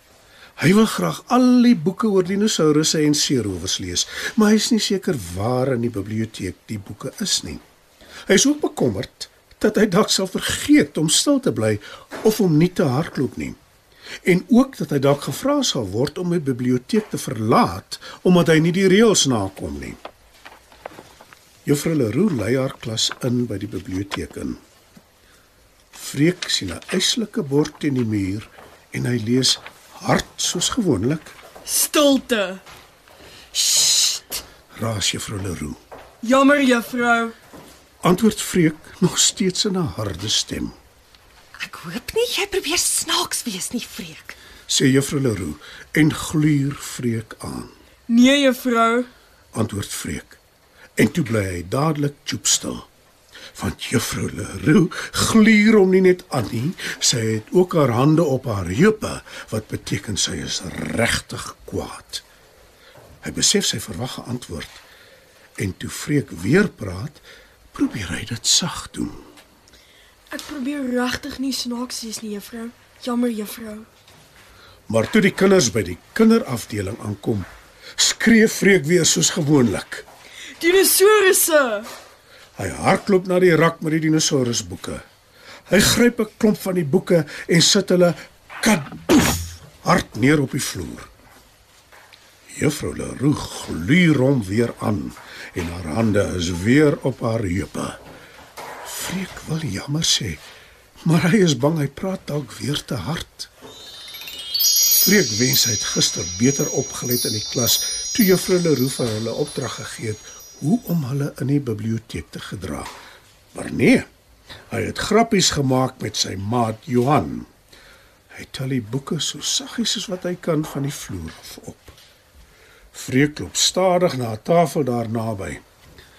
Hy wil graag al die boeke oor dinosourusse en seerowers lees, maar hy is nie seker waar in die biblioteek die boeke is nie. Hy is ook bekommerd dat hy dalk sal vergeet om stil te bly of om nie te hardloop nie. En ook dat hy dalk gevra sal word om die biblioteek te verlaat omdat hy nie die reëls nakom nie. Juffrou Leroux lei haar klas in by die biblioteek in. Freek sien 'n eislike bord teen die muur en hy lees hard soos gewoonlik. Stilte. Sst. Raas Juffrou Leroux. Jammer juffrou. Antwoord Freek nog steeds in 'n harde stem. Ek hoop nie jy probeer snaaks wees nie, Freek. Sê Juffrou Leroux en gluur Freek aan. Nee juffrou. Antwoord Freek. En toe bly hy dadelik choopstil. Want Juffrou Leroux gluur hom nie net aan nie, sy het ook haar hande op haar heupe, wat beteken sy is regtig kwaad. Hy besef sy verwag 'n antwoord. En toe Freek weer praat, probeer hy dit sag doen. Ek probeer regtig nie snaaks wees nie juffrou. Jammer juffrou. Maar toe die kinders by die kinderafdeling aankom, skree Freek weer soos gewoonlik. Dinosourusse. Hy hardloop na die rak met die dinosourusboeke. Hy gryp 'n klomp van die boeke en sit hulle kadoef hard neer op die vloer. Juffrou Leroux gluur hom weer aan en haar hande is weer op haar heupe. Freek wil jammer sê, Maar hy is bang hy praat dalk weer te hard. Freek wens hy het gister beter opgelet in die klas toe juffrou Leroux vir hulle opdrag gegee het hoe om hulle in die biblioteek te gedra. Maar nee, hy het grappies gemaak met sy maat Johan. Hy tel die boeke so saggies as wat hy kan van die vloer af op. Freek loop stadig na 'n tafel daar naby.